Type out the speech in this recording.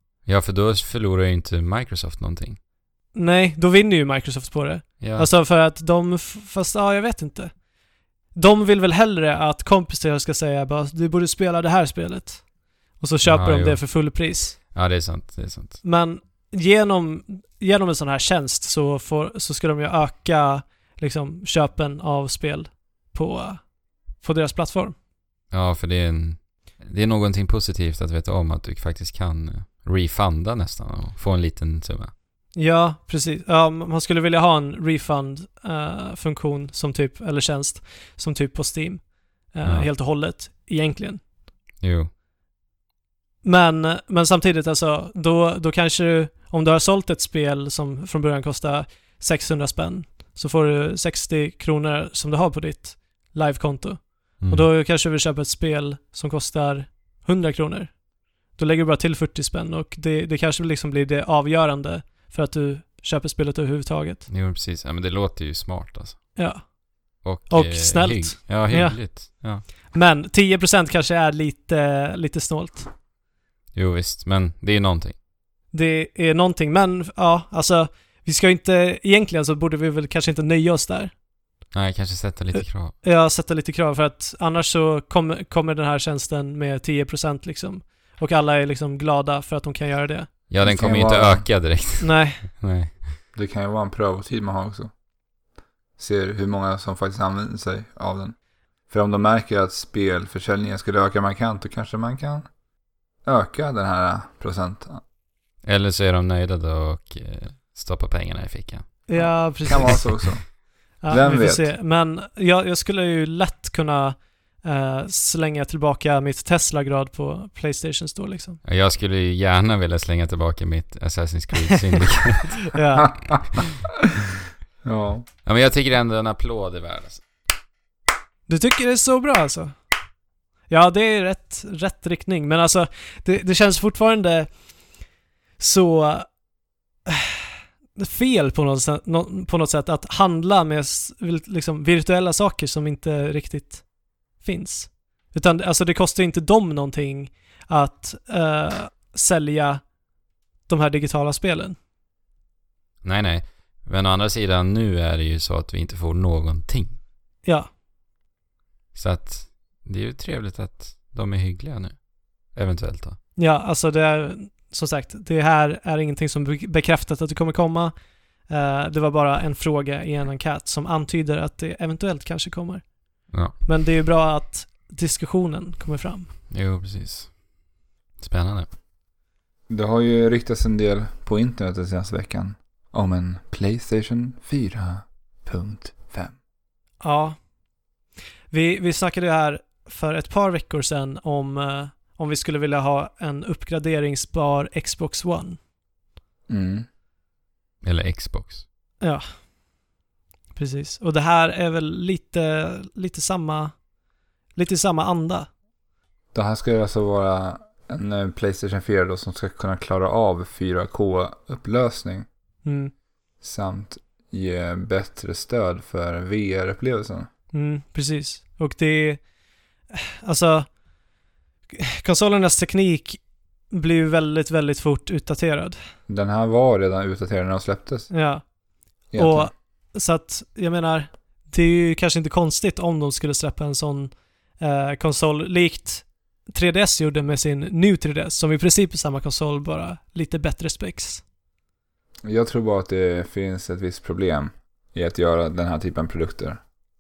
Ja, för då förlorar ju inte Microsoft någonting. Nej, då vinner ju Microsoft på det. Ja, Alltså för att de, f- fast ja, jag vet inte. De vill väl hellre att kompisar ska säga bara du borde spela det här spelet. Och så köper Ja, de jo. det för fullpris. ja det är sant. Det är sant. Men genom, genom en sån här tjänst så, får, så ska de ju öka liksom, köpen av spel på, på deras plattform. Ja, för det är, en, det är någonting positivt att veta om att du faktiskt kan eh, refunda nästan och få en liten summa. Ja, precis. Ja, man skulle vilja ha en refund-funktion som typ, eller tjänst, som typ på Steam. eh, Ja. Helt och hållet, egentligen. Jo, Men, men samtidigt alltså, då, då kanske du, om du har sålt ett spel som från början kostar 600 spänn, så får du 60 kronor som du har på ditt livekonto. mm. Och då kanske vi köper ett spel som kostar 100 kronor. Då lägger du bara till 40 spänn och det, det kanske liksom blir det avgörande för att du köper spelet överhuvudtaget. jo precis. Ja, men det låter ju smart alltså. Ja. Och, eh, Och snällt. ja, Ja. hyggligt. Ja. Men 10% kanske är lite, lite snålt. Jo, visst. Men det är ju någonting. Det är någonting, men ja, alltså vi ska ju inte, egentligen så borde vi väl kanske inte nöja oss där. Nej, kanske sätta lite krav. Jag sätter lite krav för att annars så kommer, kommer den här tjänsten med 10% liksom. Och alla är liksom glada för att de kan göra det. Ja, den Det kan kommer ju ju inte vara- öka direkt. Nej. Nej. Det kan ju vara en prövotid man har också. Ser hur många som faktiskt använder sig av den. För om de märker att spelförsäljningen skulle öka markant då kanske man kan öka den här procenten. Eller så är de nöjda då och eh, stoppar pengarna i fickan. Ja, precis. Kan vara så också. Ja, Vem vi får vet? se. Men jag, jag skulle ju lätt kunna eh, slänga tillbaka mitt Tesla-grad på Playstation Store liksom. Ja, Jag skulle ju gärna vilja slänga tillbaka mitt Assassin's Creed Syndicate. Ja, ja. ja, men jag tycker ändå en applåd är värd. Alltså. du tycker det är så bra alltså? Ja, det är rätt, rätt riktning, men alltså det, det känns fortfarande så eh, fel på något, sätt, nå- på något sätt att handla med s- vil- liksom, virtuella saker som inte riktigt finns. Utan alltså det kostar ju inte dem någonting att eh, sälja de här digitala spelen. Nej, nej. Men å andra sidan, nu är det ju så att vi inte får någonting. Ja, Så att det är ju trevligt att de är hyggliga nu. Eventuellt då. ja alltså det är som sagt, det här är ingenting som be- bekräftat att det kommer komma. Eh, det var bara en fråga i en enkät som antyder att det eventuellt kanske kommer. Ja, Men det är ju bra att diskussionen kommer fram. jo precis. Spännande. Det har ju ryktats en del på internet den senaste veckan om en Playstation 4.5. Ja. Vi, vi snackade ju här för ett par veckor sedan om, eh, om vi skulle vilja ha en uppgraderingsbar Xbox One. Mm. Eller Xbox. Ja. Precis. Och det här är väl lite, lite samma, lite samma anda. Det här ska ju alltså vara en eh, Playstation 4 då som ska kunna klara av 4K-upplösning Mm. samt ge bättre stöd för VR-upplevelsen. Mm, precis. Och det är... Alltså... Konsolernas teknik blir ju väldigt, väldigt fort utdaterad. Den här var redan utdaterad när den släpptes. Ja. egentligen. Och så att, jag menar, det är ju kanske inte konstigt om de skulle släppa en sån eh, konsol likt 3DS gjorde med sin New 3DS, som i princip är samma konsol, bara lite bättre specs. Jag tror bara att det finns ett visst problem i att göra den här typen av produkter.